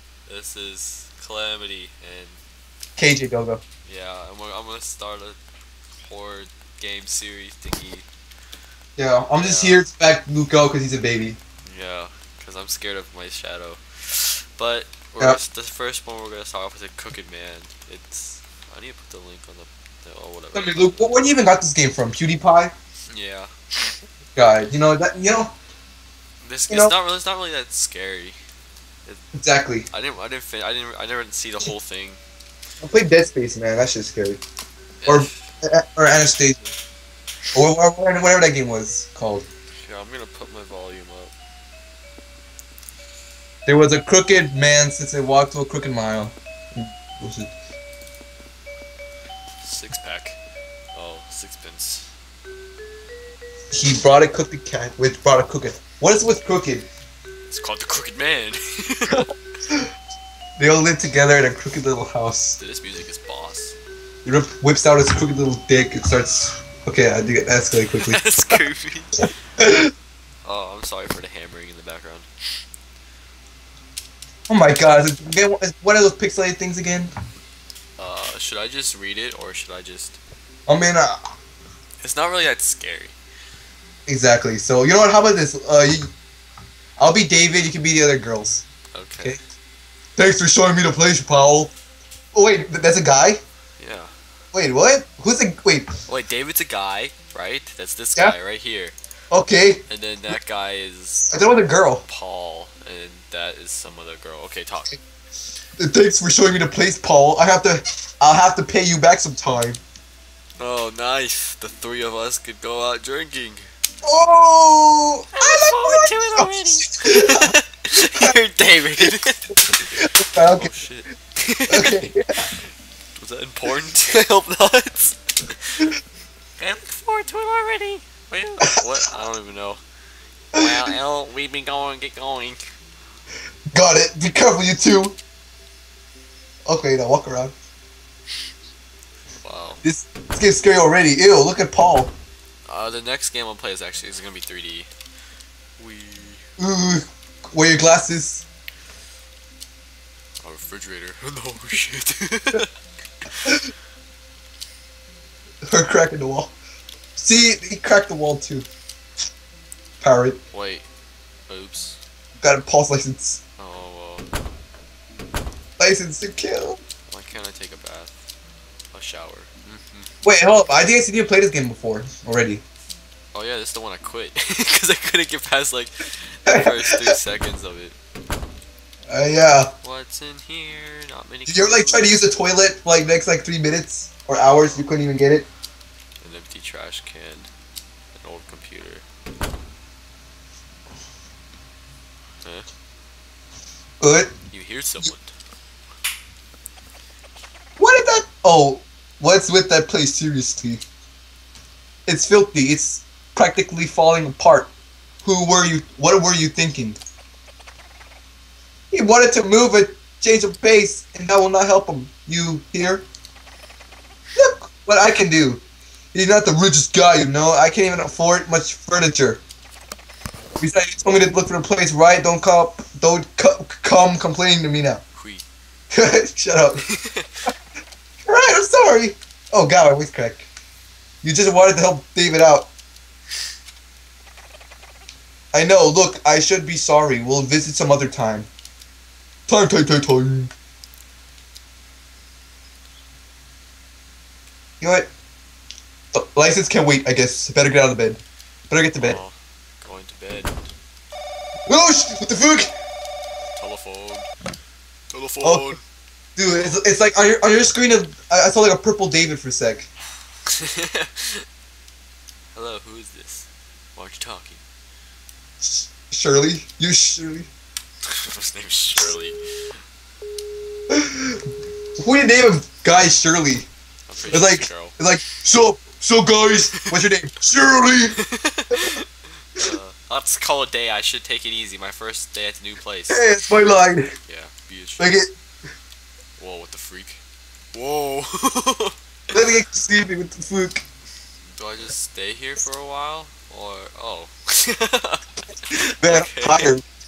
this is Qalamity, and KJ Gogo. yeah, I'm, gonna- I'm gonna start a horror game series thingy. Yeah, I'm just here to back Luco because he's a baby. Yeah, because I'm scared of my shadow. But we're Yeah. the first one we're gonna start off with a Crooked Man. It's I need to put the link on the, the or whatever. Tell me, Luke, wh- where do you even got this game from? PewDiePie? Yeah, Guy, you know that you know this You it's know- not really it's not really that scary. Exactly. I didn't I didn't fin- I didn't I never didn't see the whole thing. I played Dead Space, man. That shit's scary. Or or Anastasia, or wha- wha- whatever that game was called. Yeah, I'm gonna put my volume up. There was a crooked man since I walked to a crooked mile. Was it? Six pack. Oh, sixpence. He brought a crooked cat with brought a crooked. What is with crooked? It's called the Crooked Man. They all live together in a crooked little house. Dude, this music is boss. He rip, whips out his crooked little dick and starts. Okay, I think it escalate quickly. That's creepy. Oh, I'm sorry for the hammering in the background. oh my god, is it, what are those pixelated things again? Uh, should I just read it or should I just? Oh man, uh, It's not really that scary. exactly. So you know what? How about this? Uh, you, I'll be David. You can be the other girls. Okay. Okay. Thanks for showing me the place, Paul. Oh wait, th- that's a guy. Yeah. Wait, what? Who's the wait? Wait, David's a guy, right? That's this Yeah. guy right here, Okay, and then that guy is I thought it was a girl. Paul, and that is some other girl. Okay, talk. Thanks for showing me the place, Paul. I have to. I'll have to pay you back sometime. Oh, nice. The three of us could go out drinking. Oh, I forward to it already. You're David. oh okay, shit. okay. Was that important? I hope not. I look forward to it already. Wait, what? I don't even know. Well, El, we've been going, get going. Got it. Be careful, you two. Okay, now walk around. Wow. This, this game's scary already. Ew, look at Paul. Uh, the next game I'll play is actually is gonna be 3D. We Ooh, wear your glasses. a refrigerator. no shit. Or cracking the wall. See, he cracked the wall too. Parrot. Wait. Oops. Got a Paul's license. Oh. Uh, License to kill. why can't I take a bath? A shower. hmm Wait, hold up. I think I seen you play this game before already. Oh yeah, this is the one I quit because I couldn't get past like the first three seconds of it. Uh, yeah. What's in here? Not many. Did you ever like try to use the toilet for like next like three minutes or hours? You couldn't even get it. An empty trash can. An old computer. Huh? Good. You hear someone. What is that? Oh, what's with that place? Seriously, it's filthy. It's practically falling apart. Who were you? What were you thinking? He wanted to move it, change of pace, and that will not help him. You hear? Look what I can do. He's not the richest guy, you know. I can't even afford much furniture. Besides, you told me to look for a place right. Don't come, don't co- come complaining to me now. Shut up. Sorry. Oh god, my voice cracked. You just wanted to help David out. I know, look, I should be sorry. We'll visit some other time. Time, time, time, time. You know what? The license can't wait, I guess. Better get out of bed. Better get to bed. Oh, going to bed. Oh, sh- what the fuck? Telephone. Oh. Telephone. Oh. Dude, it's, it's like on your on your screen of I saw like a purple David for a sec. Hello, who is this? Why aren't you talking? Sh- Shirley, you Shirley. His name's Shirley. Who you name a guy Shirley? It's like it's like so so guys. What's your name? Shirley. uh, let's call it a day. I should take it easy. My first day at the new place. Hey, it's my line. Yeah, bitch. Like it. Whoa, what the freak? Whoa. Let me get sleeping with the freak. Do I just stay here for a while? Or, oh. Man, Okay. I'm tired.